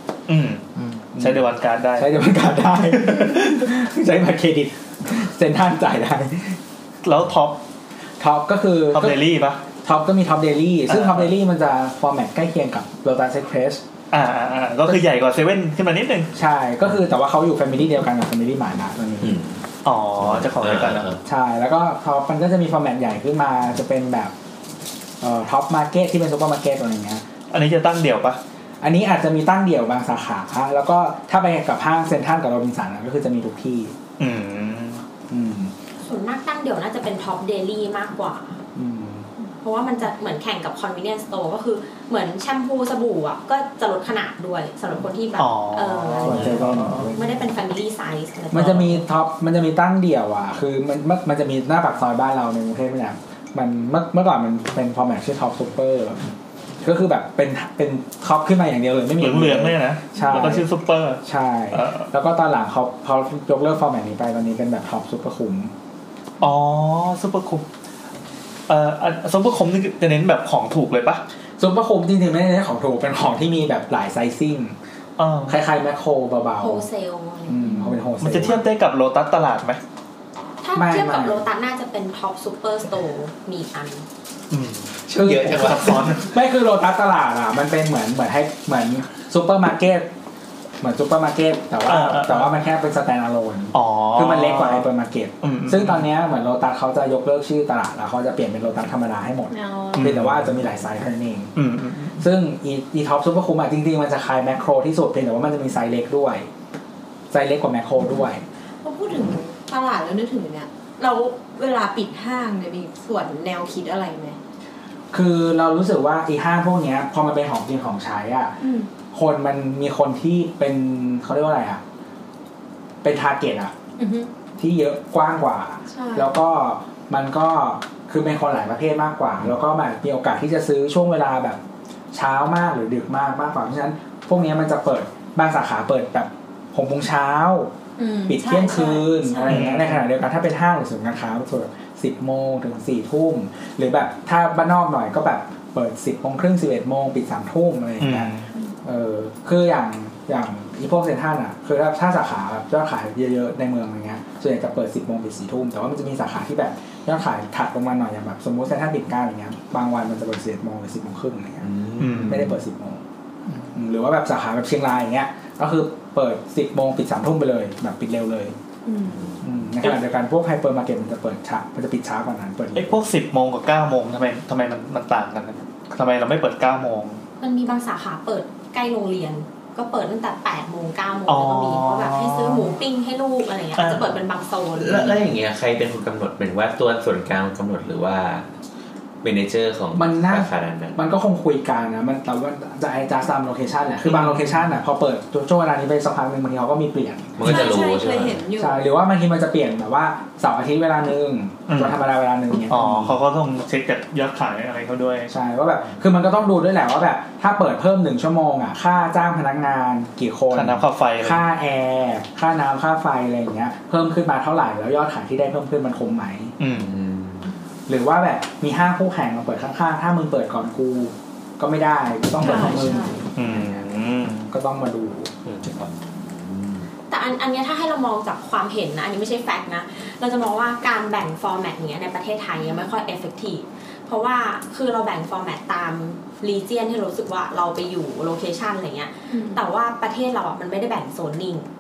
อืมใช้เดวันการ์ดได้ ใช้เดบิตการ์ด ได้ ใช้บัตรเครดิตเซ็นทรัลจ่ายได้ แล้วท็อป ท็อปก็คือ ท็อปเดลี่ปะ ท็อปก็มีท็อปเดลี่ซึ่ง อ่า ท็อปเดลี่มันจะฟอร์แมตใกล้เคียงกับโรตัสเอ็กเพรส อ่าอ่าอ่าก็คือใหญ่กว่าเซเว่นขึ้นมานิดนึง ใช่ ก็คือแต่ว่าเขาอยู่แฟมิลี่เดียวกันกับแฟมิลี่หมานะตอนนี้ อ๋อเจ้าของรายการนะ ใช่ แล้วก็ท็อปมันก็จะมีฟอร์แมตใหญ่ขึ้นมา จะเป็นแบบเอ่อท็อปมาร์เก็ตที่เป็นซูเปอร์มาร์เก็ตอะไรอย่างเงี้ย อันนี้จะตั้งเดี่ยวปะ อันนี้อาจจะมีตั้งเดี่ยวบางสาขา แล้วก็ถ้าไปกับห้างเซ็นทรัลกับโรบินสันอะก็คือจะมีทุกที่ อืม อืม ส่วนมากตั้งเดี๋ยวน่าจะเป็นท็อปเดลี่มากกว่า อืม เพราะว่ามันจะเหมือนแข่งกับ convenience store ก็คือเหมือนแชมพูสบู่อ่ะ ก็จะลดขนาดด้วยสำหรับคนที่แบบ อ๋อ เออ ส่วนเซเว่น ไม่ได้เป็น family size อไร มันจะมีท็อป มันจะมีตั้งเดี่ยวอ่ะ คือมันมันมันจะมีหน้าปากซอยบ้านเราในกรุงเทพเนี่ยมันเมื่อเมื่อก่อนมันเป็นฟอร์แมตชื่อท็อปซูเปอร์ ก็คือแบบเป็นเป็นท็อปขึ้นมาอย่างเดียวเลยไม่มี เหลืองเหลืองๆเนี่ยนะ ใช่ แล้วก็ชื่อซูเปอร์ ใช่ เออ แล้วก็ตอนหลังเขาเขายกเลิกฟอร์แมตนี้ไปตอนนี้เป็นแบบท็อปซุปเปอร์คุ้ม อ๋อซุปเปอร์คมเอ่ออันซุปเปอร์คมนี่จะเน้นแบบของถูกเลยปะ ซุปเปอร์คุ้มจริงๆไม่ได้ใช้ของถูกเป็นของที่มีแบบหลายไซซิ่ง อ่า คล้ายๆแมคโครเบา โฮเซล ๆอืมเขาเป็นโฮเซ มันจะเทีย ล บได้กับโลตัสตลาดไหม ถ้า ไม่ เทียบกับ ไม่ โลตัสน่าจะเป็นท็อปซูเปอร์สโตร์มีอัน อืม คือ เยอะจังวะ ซับซ้อน ไม่คือโลตัสตลาดอ่ะ มันเป็นเหมือนเหมือนให้เหมือนซูเปอร์มาร์เก็ตเหมือนซูเปอร์มาร์เก็ตแต่ว่า แต่ว่ามันแค่เป็นสแตนด์อะโลน อ๋อ คือมันเล็กกว่าไฮเปอร์มาร์เก็ต อืม ซึ่งตอนเนี้ยเหมือนโลตัสเขาจะยกเลิกชื่อตลาดแล้วเขาจะเปลี่ยนเป็นโลตัสธรรมดาให้หมด เมา เพียงแต่ว่าจะมีหลายไซส์เท่านั้นเอง อืมอืม ซึ่งอีอีท็อปซูเปอร์คูมอ่ะจริงๆ มันจะคลายแมคโครที่สุดเพียงแต่ว่ามันจะมีไซส์เล็กด้วย ไซส์เล็กกว่าแมคโครด้วย พอพูดถึงตลาดแล้วนึกถึงเนี่ยเราเวลาปิดห้างเนี่ยมีส่วนแนวคิดอะไรไหม คือเรารู้สึกว่าไอีห้างพวกเนี้ยพอมันเป็นของกินของใช้อ่ะคนมันมีคนที่เป็นเขาเรียกว่าอะไรอ่ะ เป็นทาร์เก็ตอ่ะ อือฮึ ที่เยอะกว้างกว่า ใช่ แล้วก็มันก็คือเป็นคนหลายประเภทมากกว่า แล้วก็มันมีโอกาสที่จะซื้อช่วงเวลาแบบเช้ามากหรือดึกมากมากกว่าเพราะฉะนั้น พวกเนี้ยมันจะเปิดบางสาขาเปิดแบบหกโมงเช้า อืม ปิดเที่ยงคืน ใช่ อะไรอย่างเงี้ยในขณะเดียวกันถ้าเป็นห้างหรือศูนย์การค้าส่วนแบบสิบโมงถึงสี่ทุ่ม หรือแบบถ้าบ้านนอกหน่อยก็แบบเปิดสิบโมงครึ่งสิบเอ็ดโมงปิดสามทุ่มอะไรอย่างเงี้ยเออคืออย่างอย่างอีพวกเซ็นทรัลอ่ะคือถ้าถ้าสาขาแบบยอดขายเยอะๆในเมืองอะไรเงี้ยส่วนใหญ่จะเปิดสิบโมงปิดสี่ทุ่มแต่ว่ามันจะมีสาขาที่แบบยอดขายถัดลงมาหน่อยอย่างแบบสมมติเซ็นทรัลปิดเก้าอย่างเงี้ยบางวันมันจะเปิดสิบเอ็ดโมงหรือสิบโมงครึ่งอะไรเงี้ย อืม ไม่ได้เปิดสิบโมงหรือว่าแบบสาขาแบบเชียงรายอย่างเงี้ย ก็คือเปิดสิบโมงปิดสามทุ่มไปเลยแบบปิดเร็วเลย อืม อืมในขณะเดียวกันพวกไฮเปอร์มาร์เก็ตมันจะเปิดช้ามันจะปิดช้ากว่านั้นเปิด ไอ้พวกสิบโมงกับเก้าโมงทำไมทำไมมันมันต่างกันนะทำไมเราไม่เปิดเก้าโมง มันมีบางสาขาเปิดใกล้โรงเรียน ก็เปิดตั้งแต่8ปดโมงเก้าโมง อ๋อ แล้วก็มีเพราะแบบให้ซื้อหมูปิ้งให้ลูกอะไรเงี้ย อ่า จะเปิดเป็นบางโซน แล้วแล้วอย่างเงี้ยใครเป็นคนกำหนดเหมือนว่าตัวส่วนกลางกำหนดหรือว่า เมเนเจอร์ของ มันน่า สาขานั้นนะ มันก็คงคุยกันนะมันแต่ว่าจะไอจ้าตามโลเคชันแหละคือบางโลเคชันอ่ะพอเปิดช่วงเวลานี้ไปสักพักหนึ่งบางทีเขาก็มีเปลี่ยน มันก็จะรู้ ใช่ ใช่ไหมเคยเห็นอยู่ ใช่หรือว่าบางทีมันจะเปลี่ยนแบบว่าเสาร์อาทิตย์เวลาหนึ่ง อืม วันธรรมดาเวลาหนึ่งเนี่ย อ๋อเขาก็ต้องเช็คจากยอดขายอะไรเขาด้วย ใช่ว่าแบบคือมันก็ต้องดูด้วยแหละว่าแบบถ้าเปิดเพิ่มหนึ่งชั่วโมงอ่ะค่าจ้างพนักงานกี่คน ค่าน้ำค่าไฟอะไร ค่าแอร์ค่าน้ำค่าไฟอะไรอย่างเงี้ยเพิ่มขึ้นมาเท่าไหร่แล้วยอดขายที่ได้เพิ่มขึ้นมันคุ้มไหม อืม อืม หรือว่าแบบมีห้างคู่แข่งมาเปิดข้างๆ ถ้ามึงเปิดก่อนกู ก็ไม่ได้กูต้องเปิดของมึง อืม ก็ต้องมาดู แต่อันอันเนี้ยถ้าให้เรามองจากความเห็นนะ อันนี้ไม่ใช่แฟกต์นะ เราจะมองว่าการแบ่งฟอร์แมตเนี้ยในประเทศไทยยังไม่ค่อยเอฟเฟกตีฟเพราะว่าคือเราแบ่งฟอร์แมตตามรีเจียนที่เรารู้สึกว่าเราไปอยู่โลเคชันอะไรเงี้ย แต่ว่าประเทศเราอ่ะมันไม่ได้แบ่งโซนนิ่ง